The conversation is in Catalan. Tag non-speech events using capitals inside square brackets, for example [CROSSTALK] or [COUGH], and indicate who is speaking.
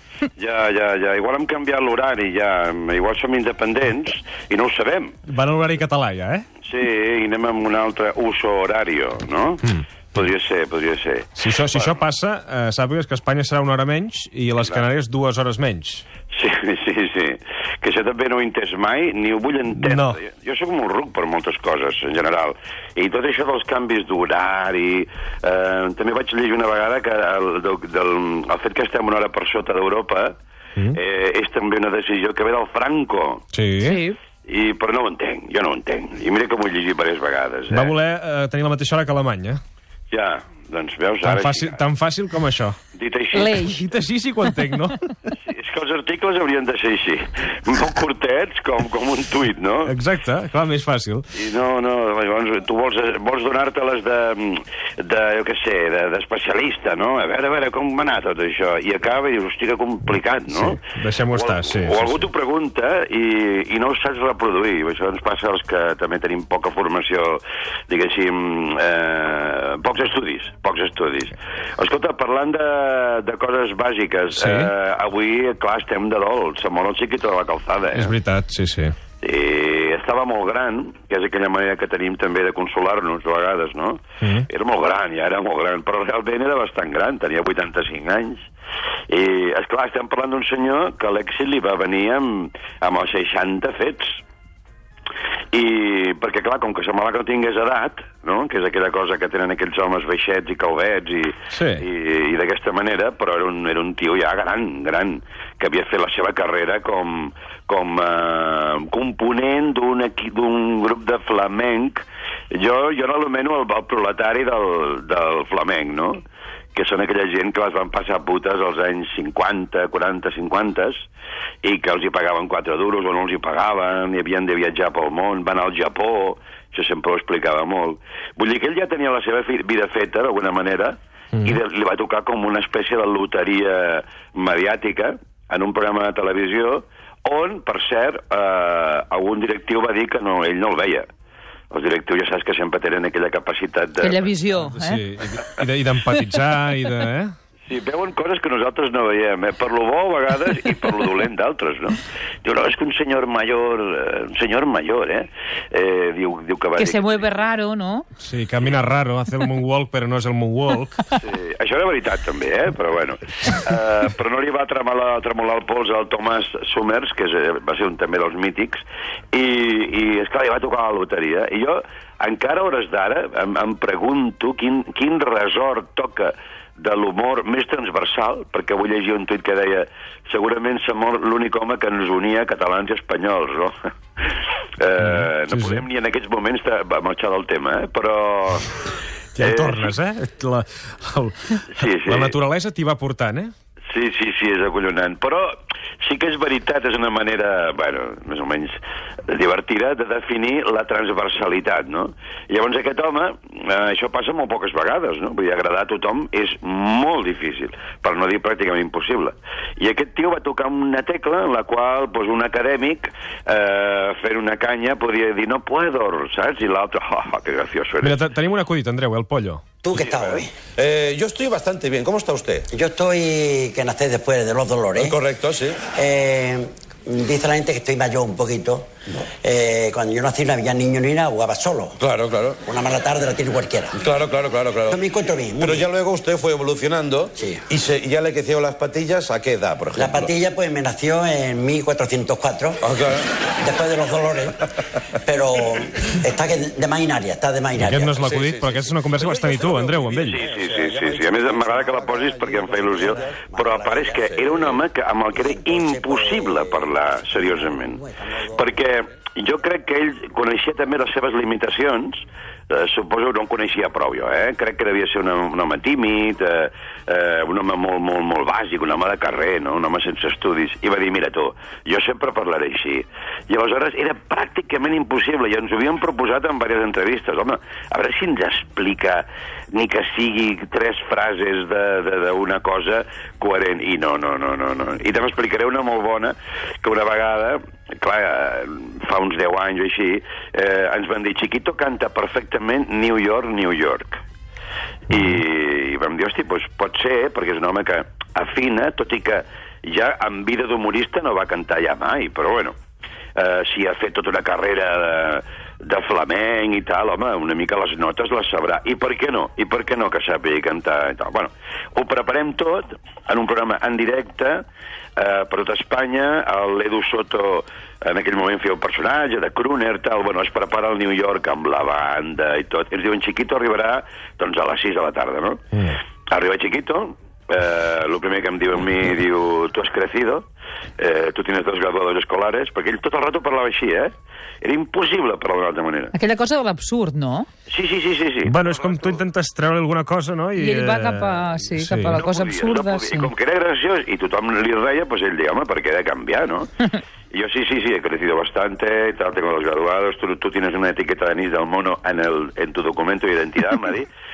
Speaker 1: Ja, ja, ja. Igual hem canviat l'horari, ja. Igual som independents i no ho sabem.
Speaker 2: Van a l'horari català, ja, eh?
Speaker 1: Sí, i anem amb un altre uso horario, no? Mm. Podria ser, podria ser.
Speaker 2: Si això, si això passa, eh, sàpigues que Espanya serà una hora menys i les Canàries dues hores menys.
Speaker 1: Sí, sí, sí. Que això també no ho he entès mai, ni ho vull entendre.
Speaker 2: No.
Speaker 1: Jo, jo sóc molt ruc per moltes coses, en general. I tot això dels canvis d'horari... Eh, també vaig llegir una vegada que el, del, del, el fet que estem una hora per sota d'Europa mm. eh, és també una decisió que ve del Franco.
Speaker 2: Sí.
Speaker 3: Sí.
Speaker 1: I, però no ho entenc, jo no ho entenc. I mira que m'ho he llegit diverses vegades. Eh?
Speaker 2: Va voler eh, tenir la mateixa hora que Alemanya.
Speaker 1: Ja, doncs veus...
Speaker 2: Tan
Speaker 1: ara
Speaker 2: fàcil, tan fàcil com això.
Speaker 1: Dit així...
Speaker 3: L'eix.
Speaker 2: Dit així sí que ho entenc, no?
Speaker 1: Sí, que els articles haurien de ser així. Molt curtets, com, com un tuit, no?
Speaker 2: Exacte, clar, més fàcil.
Speaker 1: I no, no, llavors tu vols, vols donar-te-les de, de, jo què sé, de- d'especialista, no? A veure, a veure, com va anar tot això? I acaba i dius, hosti, que complicat, no?
Speaker 2: Sí, deixem-ho estar, sí,
Speaker 1: O
Speaker 2: sí,
Speaker 1: algú
Speaker 2: sí.
Speaker 1: t'ho pregunta i, i no ho saps reproduir. Això ens passa als que també tenim poca formació, diguéssim, eh, pocs estudis, pocs estudis. Escolta, parlant de, de coses bàsiques,
Speaker 2: Sí.
Speaker 1: eh, avui, clar, estem de dol, se mor el xiquito de la calçada, eh?
Speaker 2: És veritat, sí, sí.
Speaker 1: I estava molt gran, que és aquella manera que tenim també de consolar-nos a vegades, no?
Speaker 2: Mhm.
Speaker 1: Era molt gran, ja era molt gran, però realment era bastant gran, tenia 85 anys. I, és clar, estem parlant d'un senyor que l'èxit li va venir amb, amb els 60 fets. I perquè, clar, com que semblava que no tingués edat, no? que és aquella cosa que tenen aquells homes baixets i calvets i,
Speaker 2: Sí.
Speaker 1: i, i d'aquesta manera, però era un, era un tio ja gran, gran, que havia fet la seva carrera com, com eh, component d'un grup de flamenc. Jo, jo l'anomeno el, el proletari del, del flamenc, no? Que són aquella gent que les van passar putes als anys 50, 40, 50 i que els hi pagaven 4 duros o no els hi pagaven i havien de viatjar pel món, van al Japó, això sempre ho explicava molt. Vull dir que ell ja tenia la seva vida feta, d'alguna manera, mm. i de, li va tocar com una espècie de loteria mediàtica en un programa de televisió on, per cert, eh, algun directiu va dir que no, ell no el veia. Els directius ja saps que sempre tenen aquella capacitat de...
Speaker 3: Aquella visió, eh?
Speaker 2: Sí, i de- i d'empatitzar i de... Eh?
Speaker 1: Sí, veuen coses que nosaltres no veiem, eh? per lo bo a vegades i per lo dolent d'altres, no? Diu, no, és que un senyor major, eh, un senyor major, eh? eh diu, diu que va
Speaker 3: Que
Speaker 1: dir...
Speaker 3: se mueve raro, ¿no?
Speaker 2: Sí, camina raro, hace el moonwalk, però no és el moonwalk.
Speaker 1: Sí, això era veritat també, eh? però bueno. Uh, però no li va tremolar, tremolar el pols al Thomas Summers, que és, eh, va ser un també dels mítics, i, i esclar, li va tocar la loteria. I jo, encara hores d'ara, em, em pregunto quin, quin resort toca de l'humor més transversal, perquè avui llegia un tuit que deia segurament s'ha mort l'únic home que ens unia catalans i espanyols, no? Eh,
Speaker 2: sí,
Speaker 1: no
Speaker 2: sí.
Speaker 1: podem ni en aquests moments marxar del tema, eh? però...
Speaker 2: Ja hi
Speaker 1: Eh,
Speaker 2: tornes, eh? La, el,
Speaker 1: Sí, sí.
Speaker 2: la naturalesa t'hi va portant, eh?
Speaker 1: Sí, sí, sí, és acollonant. Però sí que és veritat, és una manera, bueno, més o menys divertida de definir la transversalitat, no? Llavors aquest home, eh, això passa molt poques vegades, no? Vull dir, agradar a tothom és molt difícil, per no dir pràcticament impossible. I aquest tio va tocar una tecla en la qual pues, un acadèmic eh, fent una canya podria dir no puedo, saps? I l'altre, oh, oh, que gracioso eres.
Speaker 2: Mira, te- tenim un acudit, Andreu, el pollo.
Speaker 4: ¿Tú qué estás hoy?
Speaker 5: Eh, yo estoy bastante bien. ¿Cómo está usted?
Speaker 4: Yo estoy que nací después de los dolores.
Speaker 5: Correcto, sí.
Speaker 4: Eh, dice la gente que estoy mayor un poquito. Eh, cuando yo nací no había niño ni nada, jugaba solo.
Speaker 5: Claro, claro.
Speaker 4: Una mala tarde la tiene cualquiera.
Speaker 5: Claro, claro, claro, claro.
Speaker 4: Yo me encuentro bien,
Speaker 5: Pero
Speaker 4: bien.
Speaker 5: ya luego usted fue evolucionando
Speaker 4: Sí.
Speaker 5: y, se, y ya le crecieron las patillas. ¿A qué edad, por ejemplo?
Speaker 4: La patilla pues me nació en 1404,
Speaker 5: Ah, claro.
Speaker 4: después de los dolores, pero està que de maquinària, està de maquinària.
Speaker 2: Aquest no és
Speaker 5: Sí,
Speaker 2: l'acudit,
Speaker 5: sí,
Speaker 2: però
Speaker 5: sí,
Speaker 2: aquesta
Speaker 5: sí.
Speaker 2: és una conversa que vas tenir tu, Andreu, amb ell.
Speaker 1: Sí, sí, sí, sí, sí. A més, m'agrada que la posis perquè em fa il·lusió, però a part és que era un home que, amb el que era impossible parlar seriosament. Perquè jo crec que ell coneixia també les seves limitacions, eh, suposo que no en coneixia prou jo, eh? Crec que devia ser un, un home tímid, eh, eh, un home molt, molt, molt bàsic, un home de carrer, no? un home sense estudis, i va dir, mira tu, jo sempre parlaré així. I aleshores era pràcticament impossible, i ens ho havíem proposat en diverses entrevistes. Home, a veure si ens explica ni que sigui tres frases d'una cosa coherent. I no, no, no, no, no. I també explicaré una molt bona, que una vegada, clar, eh, fa uns 10 anys o així, eh, ens van dir, Chiquito canta perfectament New York, New York. I, i vam dir, hosti, doncs pot ser, perquè és un home que afina, tot i que ja en vida d'humorista no va cantar ja mai, però bueno, eh, si ha fet tota una carrera de, de flamenc i tal, home, una mica les notes les sabrà. I per què no? I per què no que sàpiga cantar i tal? Bueno, ho preparem tot en un programa en directe eh, per tot Espanya, l'Edu Soto en aquell moment feia un personatge de crooner, tal, bueno, es prepara al New York amb la banda i tot, i ens diuen Chiquito arribarà doncs a les 6 de la tarda, no? Mm. Arriba Chiquito, eh, lo primer que em diu a mi, diu, tu has crecido, eh, tu tienes dos graduados escolares, perquè ell tot el rato parlava així, eh? Era impossible parlar d'una altra manera.
Speaker 3: Aquella cosa de l'absurd, no?
Speaker 1: Sí, sí, sí, sí. sí.
Speaker 2: Bueno, és com tu intentes treure alguna cosa, no?
Speaker 3: I ell va
Speaker 2: eh,
Speaker 3: cap a- sí, cap a la cosa
Speaker 1: podia,
Speaker 3: absurda,
Speaker 1: podia.
Speaker 3: sí.
Speaker 1: I com que era graciós i tothom li reia, pues ell deia, home, ¿per qué he de cambiar, no? [LAUGHS] Y yo sí, sí, sí, he crecido bastante, tal, tengo los graduados, tú, tú tienes una etiqueta de anís del mono en, el, en tu documento d'identitat, m'ha dit. [LAUGHS]